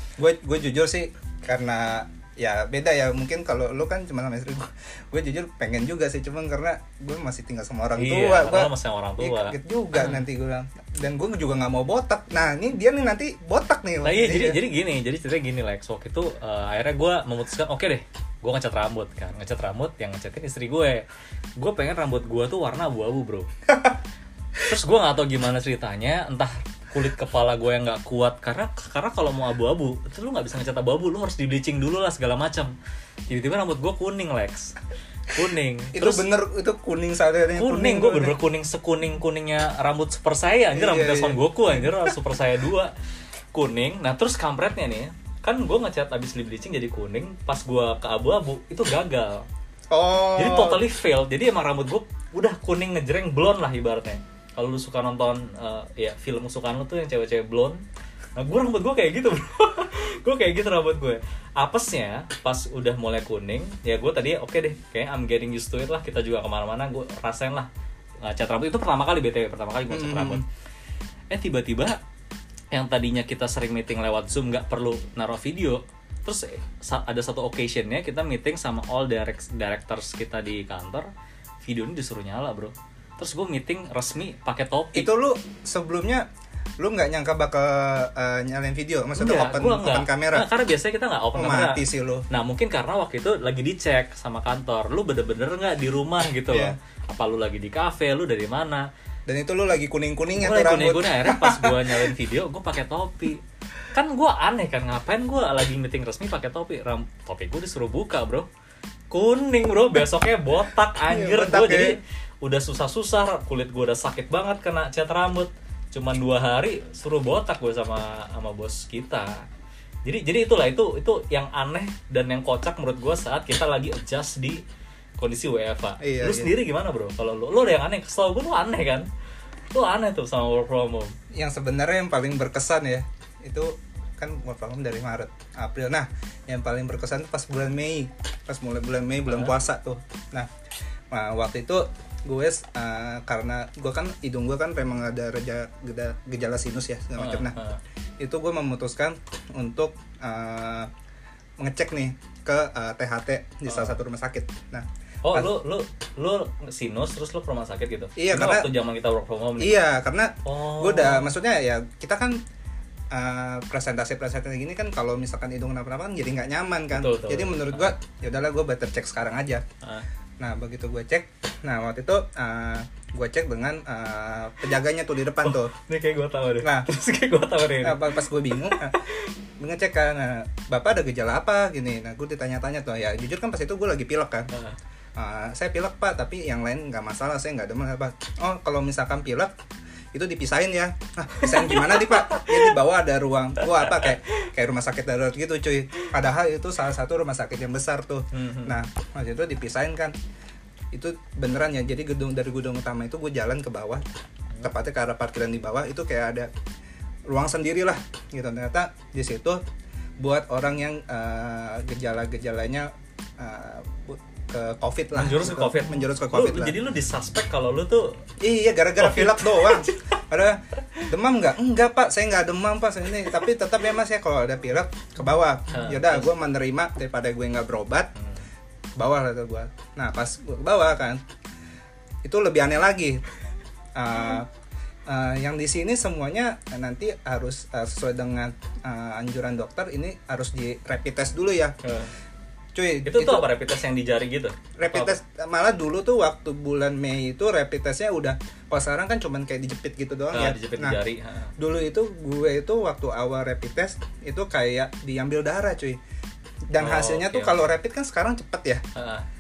Gue gue jujur sih karena ya beda ya. Mungkin kalau lu kan cuma sama istri gue gue jujur pengen juga sih cuman karena gue masih tinggal sama orang Iya, tua. gue masih sama orang tua. kaget juga nanti gue dan gue juga nggak mau botak. Nah ini dia nih nanti botak nih. Nah iya jadi jadi gini, jadi ceritanya gini Lex. Waktu itu eh, akhirnya gue memutuskan oke deh, gue ngecat rambut kan, ngecat rambut yang ngecatin istri gue. Gue pengen rambut gue tuh warna abu-abu bro. Terus gue nggak tahu gimana ceritanya, entah kulit kepala gue yang nggak kuat. Karena karena kalau mau abu-abu itu lu nggak bisa ngecat abu-abu lu harus di bleaching dulu lah segala macam. Tiba-tiba rambut gue kuning Lex. Kuning. Itu bener itu kuning sadar kuning gue bener kuning sekuning kuningnya rambut super saya anjir Iya, rambutnya iya. Son Goku anjir super saya dua. Kuning. Nah terus kampretnya nih kan gue ngecat abis di bleaching jadi kuning pas gue ke abu-abu itu gagal. Oh. Jadi totally fail. Jadi emang rambut gue udah kuning ngejreng blonde lah ibaratnya kalau lu suka nonton eh, ya film kesukaan lu tuh yang cewek-cewek blonde. Nah gue rambut gue kayak gitu bro. Gue kayak gitu rambut gue apesnya pas udah mulai kuning ya gue tadi oke deh kayak I'm getting used to it lah. Kita juga ke mana-mana gue rasain lah. Ngecat rambut itu pertama kali btw pertama kali gue cat Hmm. rambut. Eh tiba-tiba yang tadinya kita sering meeting lewat zoom nggak perlu naruh video terus ada satu occasionnya kita meeting sama all direct directors kita di kantor. Video ini disuruh nyala bro terus gue meeting resmi pakai topi. Itu lu sebelumnya lu nggak nyangka bakal eh, nyalain video? Maksudnya Enggak, open gua open enggak. kamera? Nah, karena biasanya kita nggak open Oh, kamera. mati sih lu. nah mungkin karena waktu itu lagi dicek sama kantor. Lu bener-bener nggak di rumah gitu Iya. loh apa lu lagi di cafe? Lu dari mana? Dan itu lu lagi kuning kuningnya tuh rambut? kuning akhirnya pas gue nyalain video gue pakai topi. Kan gue aneh kan ngapain gue lagi meeting resmi pakai topi? Ram topi gue disuruh buka bro. Kuning bro. Besoknya botak anjir. Iya, botak gue ya. Udah susah-susah kulit gue udah sakit banget kena cat rambut. Cuman dua hari suruh botak gue sama sama bos kita. Jadi jadi itulah itu itu yang aneh dan yang kocak menurut gue saat kita lagi adjust di kondisi WFA Iya, lu iya. sendiri gimana bro? Kalau lu lu ada yang aneh kesel gue tuh aneh kan? Lu aneh tuh sama work from home. Yang sebenarnya yang paling berkesan ya itu kan work from home dari Maret April. Nah yang paling berkesan tuh pas bulan Mei. Pas mulai bulan Mei bulan puasa tuh. Nah, nah, waktu itu gue eh, karena gue kan hidung gue kan memang ada reja, geda- gejala sinus ya segala macam nah Ah, ah. itu gue memutuskan untuk eh, mengecek nih ke eh, THT di salah satu rumah sakit nah Oh, pas- lu lu lu sinus terus lu ke rumah sakit gitu? Iya, Ini karena- waktu zaman kita work from home nih. Iya, karena Oh. gue udah maksudnya ya kita kan uh, presentasi-presentasi gini kan kalau misalkan hidung kenapa-napa kan jadi nggak nyaman kan. Betul, betul. jadi menurut gue ya udahlah gue better cek sekarang aja. Ah, Nah begitu gue cek, nah waktu itu uh, gue cek dengan uh, penjaganya tuh di depan tuh. ini kayak gua tahu deh. Nah. terus kayak gua tahu deh. Nah, pas, gue bingung, nah, ngecek kan, nah, bapak ada gejala apa gini. Nah gue ditanya-tanya tuh, ya jujur kan pas itu gue lagi pilek kan. Ah, saya pilek pak tapi yang lain nggak masalah saya nggak demam apa oh kalau misalkan pilek itu dipisahin ya. Ah, pisahin gimana nih pak? Ya di bawah ada ruang gua apa kayak kayak rumah sakit darurat gitu cuy. Padahal itu salah satu rumah sakit yang besar tuh. Mhm. nah waktu itu dipisahin kan. Itu beneran ya. Jadi gedung dari gedung utama itu gue jalan ke bawah. Tepatnya ke arah parkiran di bawah. Itu kayak ada ruang sendiri lah gitu. Ternyata di situ buat orang yang eh, gejala-gejalanya bu- ke covid lah. Menjurus ke gitu. covid. menjurus ke Lu- covid lah. Jadi lu disuspek kalau lu tuh iya gara-gara pilek doang. Ada demam nggak? Enggak pak saya nggak demam pak saya ini. Tapi tetap ya mas ya kalau ada pilek ke bawah. Ah, yaudah terus? gue menerima daripada gue nggak berobat ke bawah lah tuh gue nah pas gue ke bawah kan itu lebih aneh lagi. Uh, uh, yang di sini semuanya nanti harus uh, sesuai dengan uh, anjuran dokter ini harus di rapid test dulu ya cuy itu, tuh apa rapid test yang di jari gitu rapid Apa? test malah dulu tuh waktu bulan Mei itu rapid testnya udah kalau sekarang kan cuman kayak dijepit gitu doang Nah, ya dijepit nah di jari ha. dulu itu gue itu waktu awal rapid test itu kayak diambil darah cuy dan Oh, hasilnya tuh oke, kalau rapid kan sekarang cepet ya Ha.